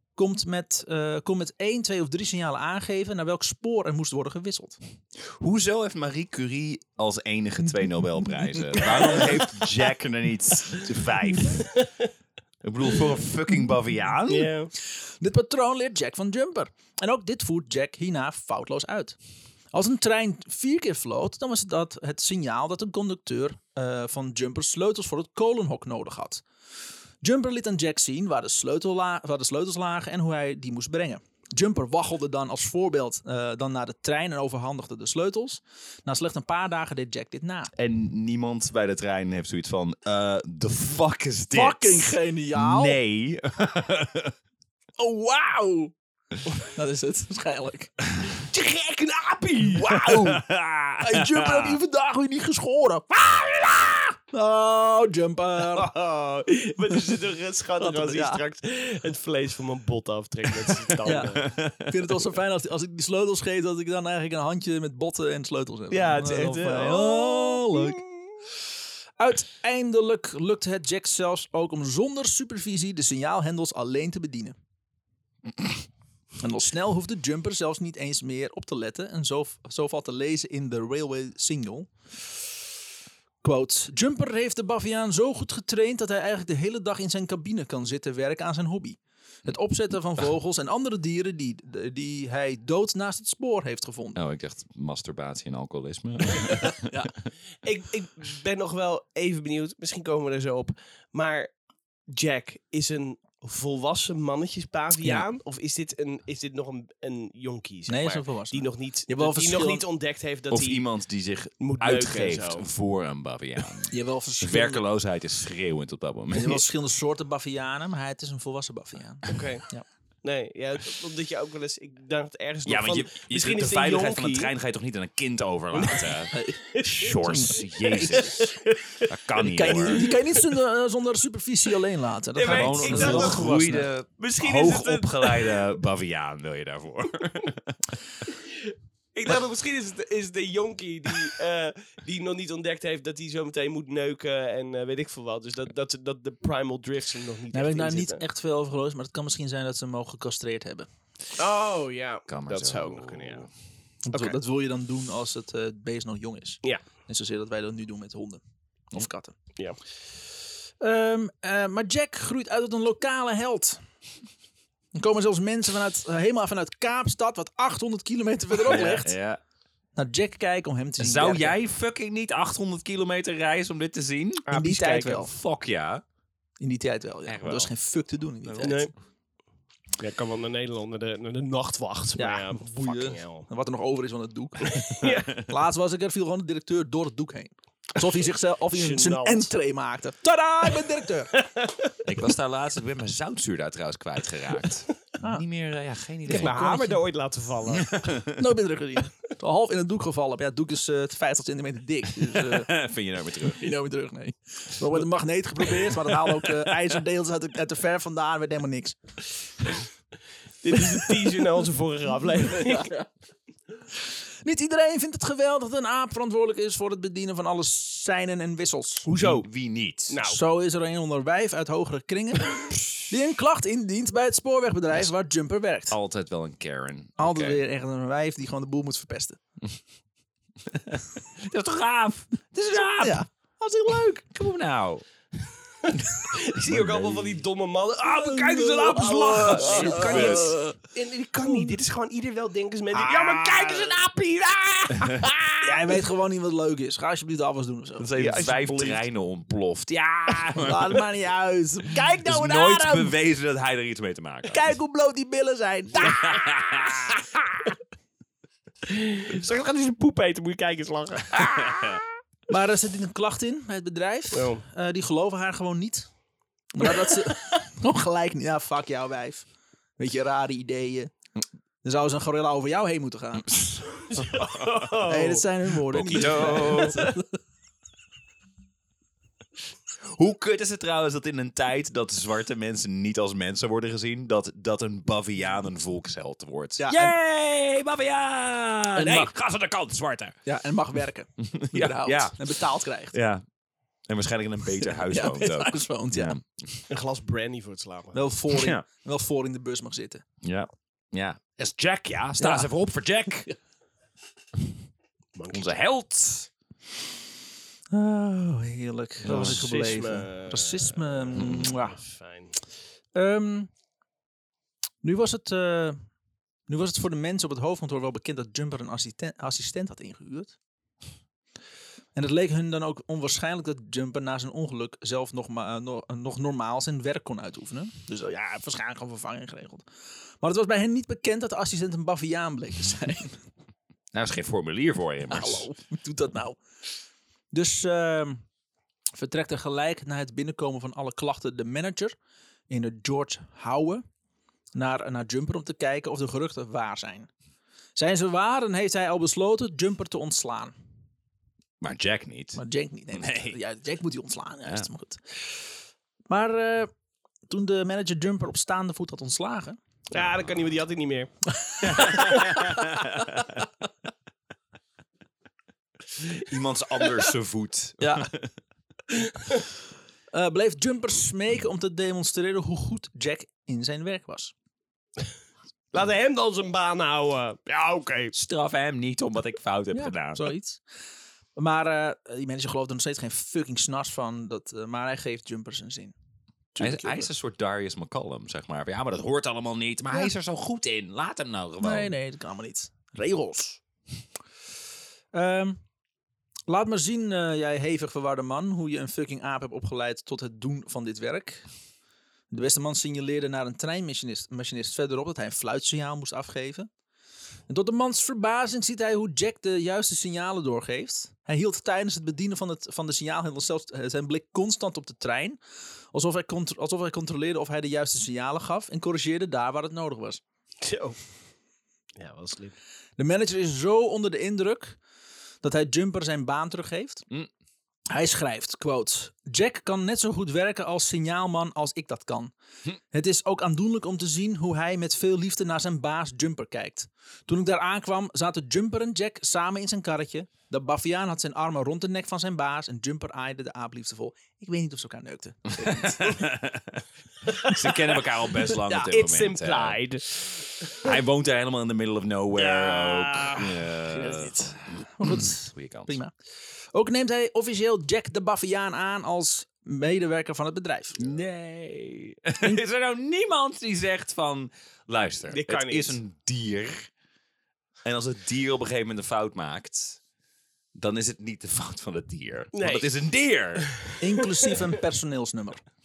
komt met, eh kon met één, twee of drie signalen aangeven naar welk spoor er moest worden gewisseld. Hoezo heeft Marie Curie als enige twee Nobelprijzen? Waarom heeft Jack er niet vijf? Ik bedoel, voor een fucking baviaan? Ja. Dit patroon leert Jack van Jumper. En ook dit voert Jack hierna foutloos uit. Als een trein vier keer floot, dan was dat het signaal dat een conducteur eh, van Jumper sleutels voor het kolenhok nodig had. Jumper liet aan Jack zien waar de, sleutel la- waar de sleutels lagen en hoe hij die moest brengen. Jumper waggelde dan als voorbeeld eh, dan naar de trein en overhandigde de sleutels. Na slechts een paar dagen deed Jack dit na. En niemand bij de trein heeft zoiets van... eh the fuck is dit? Fucking geniaal! Nee. Oh, wauw! dat is het, waarschijnlijk. Je gek, een apie! Wauw! Hey, Jumper heb je vandaag weer niet geschoren. Oh, Jumper. Oh, maar er zit een rest schattig als hij Ja. straks het vlees van mijn bot aftrekt met zijn tanden. Ja, Ik vind het wel zo fijn als, als ik die sleutels geef, dat ik dan eigenlijk een handje met botten en sleutels heb. het is Dan echt... wel eh, fijn. oh, leuk. Uiteindelijk lukt het Jack zelfs ook om zonder supervisie de signaalhendels alleen te bedienen. En al snel hoeft de jumper zelfs niet eens meer op te letten en zo, zo valt te lezen in de Railway Single. Quote, Jumper heeft de baviaan zo goed getraind dat hij eigenlijk de hele dag in zijn cabine kan zitten werken aan zijn hobby. Het opzetten van vogels en andere dieren die, die hij dood naast het spoor heeft gevonden. Oh, ik dacht masturbatie en alcoholisme. Ik, ik ben nog wel even benieuwd, misschien komen we er zo op. Maar Jack is een volwassen mannetjespaviaan? Of is dit, een, is dit nog een, een jonkie, zeg Nee, is maar, een volwassen. Die nog niet, hebt wel die nog verschillen- niet ontdekt heeft dat of hij... iemand die zich Moet neuken en uitgeeft zo. voor een baviaan. Je hebt wel verschillende, Werkeloosheid is schreeuwend op dat je hebt moment. wel verschillende soorten bavianen, maar het is een volwassen baviaan. Oké. Ja. Nee, ja, omdat je ook wel eens... Ik dacht ergens nog Ja, want van, je, je misschien de is het een veiligheid van een jonkie. trein ga je toch niet aan een kind overlaten? Sjors, jezus. Dat kan niet Kan je hoor. niet, die kan je niet zonder, eh, zonder supervisie alleen laten. Dat Ja, gaat maar gewoon ik een dacht nog- volwassene. Hooggegroeide, Misschien is het een- hoogopgeleide baviaan wil je daarvoor. Ik dacht, dat misschien is het, is het de jonkie die, eh, die nog niet ontdekt heeft dat hij zo meteen moet neuken en eh, weet ik veel wat. Dus dat, dat, dat de primal drifts hem nog niet Daar heb echt ik daar in niet zitten. echt veel over geloofd, maar het kan misschien zijn dat ze hem ook gecastreerd hebben. Oh, ja. Kan maar dat zo. zou ook nog kunnen, ja. Dat wil- Dat wil je dan doen als het eh, beest nog jong is. Ja. Net zozeer dat wij dat nu doen met honden. Of katten. Ja. Ehm, eh, maar Jack groeit uit tot een lokale held. Er komen zelfs mensen vanuit, eh, helemaal vanuit Kaapstad, wat 800 kilometer verderop ligt, Ja. naar Jack kijken om hem te zien. Zou werken. jij fucking niet 800 kilometer reizen om dit te zien? in die aapjes tijd kijken? Ah, wel? Fuck ja. In die tijd wel, ja. Echt Want Er was wel. geen fuck te doen in die tijd. Nee. Ja, ik kan wel naar Nederland, naar de, naar de nachtwacht. Nou Ja, maar ja, boeien. fucking hell. En wat er nog over is van het doek. Laatst was ik er, viel gewoon de directeur door het doek heen. Alsof hij zichzelf, of hij zijn Gênant. entree maakte. Tada, ik ben directeur. Ik was daar laatst, ik ben mijn zoutzuur daar trouwens kwijtgeraakt. Niet meer, eh, ja, geen Ik heb idee. mijn hamer daar ooit laten vallen. Nooit meer teruggezien. Zo Half in het doek gevallen. Maar ja, het doek is eh 50 centimeter dik. Dus eh Vind je nou weer terug? niet nooit meer terug, nee. Wel met een magneet geprobeerd, maar dat haalde ook eh ijzerdeels uit de, uit de ver vandaan. Werd helemaal niks. Dit is de teaser naar onze vorige aflevering. Niet iedereen vindt het geweldig dat een aap verantwoordelijk is voor het bedienen van alle seinen en wissels. Hoezo? Wie, wie niet? Nou, Zo is er een onder wijf uit hogere kringen die een klacht indient bij het spoorwegbedrijf waar Jumper werkt. Altijd wel een Karen. Altijd Oh, Oké. weer echt een wijf die gewoon de boel moet verpesten. Dat is toch gaaf? Het is een aap. Ja. Hartstikke leuk. Kom op nou. ik zie ook allemaal van die domme mannen. Ah, we Kijk kijken eens, ze een lapen lachen. Shit, kan vet. niet. En dit kan niet. Dit is gewoon ieder weldenkensmens. die- Ja, maar kijk eens een appie. Ah. Jij weet gewoon niet wat leuk is. Ga alsjeblieft de afwas doen of zo. Dat zijn vijf treinen ontploft. Ja. nou, Laat het maar niet uit. Kijk Het is nou naar nooit hem. bewezen dat hij er iets mee te maken had. Kijk hoe bloot die billen zijn. Ah! Straks gaat hij zijn poep eten. Moet je kijken eens lachen. Maar er zit een klacht in bij het bedrijf. Oh. Eh, die geloven haar gewoon niet. Maar dat ze... Nog gelijk niet. Ja, fuck jou wijf. Weet je, rare ideeën. Dan zou zo'n gorilla over jou heen moeten gaan. Nee, dat zijn hun woorden. Okido. Hoe kut is het trouwens dat in een tijd dat zwarte mensen niet als mensen worden gezien, dat, dat een baviaan een volksheld wordt? Ja, en, Yay, baviaan! En Nee, mag- ga ze de kant, zwarte! ja, en mag werken. überhaupt. ja. En betaald krijgt. Ja. En waarschijnlijk in een beter huis Ja, woont ook. thuis woont, ja. Een glas brandy voor het slapen. Wel, voor in, Ja. wel voor in de bus mag zitten. Ja. Ja. Is Jack, ja? Sta Ja. eens even op voor Jack. Onze held. Oh, heerlijk. Zo was het gebleven. Racisme. Racisme. mm, mwah. Fijn. Ehm, nu, was het, eh, nu was het voor de mensen op het hoofdkantoor wel bekend dat Jumper een assistent, assistent had ingehuurd. En het leek hun dan ook onwaarschijnlijk dat Jumper na zijn ongeluk zelf nog, ma- eh, no- eh, nog normaal zijn werk kon uitoefenen. Dus eh, ja, waarschijnlijk gewoon vervanging geregeld. Maar het was bij hen niet bekend dat de assistent een baviaan bleek te zijn. Nou, is geen formulier voor je, maar... Hallo, wie doet dat nou? Dus ehm, vertrekt er gelijk na het binnenkomen van alle klachten de manager in de George Houwe naar, naar Jumper om te kijken of de geruchten waar zijn. Zijn ze waar en heeft hij al besloten Jumper te ontslaan. Maar Jack niet. Maar Jack niet. Nee, Nee. Ja, Jack moet hij ontslaan, juist. Ja. Maar goed. Maar eh, toen de manager Jumper op staande voet had ontslagen, Ja, dat kan niet meer. Die had ik niet meer. Iemands anders zijn voet. Ja. Eh, bleef Jumper smeken om te demonstreren hoe goed Jack in zijn werk was. Laten hem dan zijn baan houden. Ja, oké. Straf hem niet omdat ik fout heb Ja, gedaan. zoiets. Maar eh, die manager gelooft er nog steeds geen fucking snars van. Dat, eh, maar hij geeft Jumper zijn zin. Hij is, hij is een soort Darius McCallum, zeg maar. Ja, maar dat hoort allemaal niet. Maar hij is er zo goed in. Laat hem nou gewoon. Nee, nee, dat kan allemaal niet. Regels. Ehm, laat maar zien, eh, jij hevig verwarde man, hoe je een fucking aap hebt opgeleid tot het doen van dit werk. De beste man signaleerde naar een treinmachinist machinist verderop dat hij een fluitsignaal moest afgeven. En tot de mans verbazing ziet hij hoe Jack de juiste signalen doorgeeft. Hij hield tijdens het bedienen van, het, van de signaalhendel zelfs eh, zijn blik constant op de trein. Alsof hij, contro- alsof hij controleerde of hij de juiste signalen gaf en corrigeerde daar waar het nodig was. Zo. Ja, wel slim. De manager is zo onder de indruk dat hij Jumper zijn baan teruggeeft. Mm. Hij schrijft, quote, Jack kan net zo goed werken als signaalman als ik dat kan. Het is ook aandoenlijk om te zien hoe hij met veel liefde naar zijn baas Jumper kijkt. Toen ik daar aankwam, zaten Jumper en Jack samen in zijn karretje. De baviaan had zijn armen rond de nek van zijn baas en Jumper aaide de aap liefdevol. Ik weet niet of ze elkaar neukten. Ze kennen elkaar al best lang op dit It's moment. hè. implied. Hij woont daar helemaal in the middle of nowhere Ja. ook. Ja. Maar goed, Goeie kans. prima. Ook neemt hij officieel Jack de baviaan aan als medewerker van het bedrijf. Nee. is er nou niemand die zegt van... Luister, Dit kan het niet. is een dier. En als het dier op een gegeven moment een fout maakt... dan is het niet de fout van het dier. Want Nee. het is een dier. Inclusief een personeelsnummer.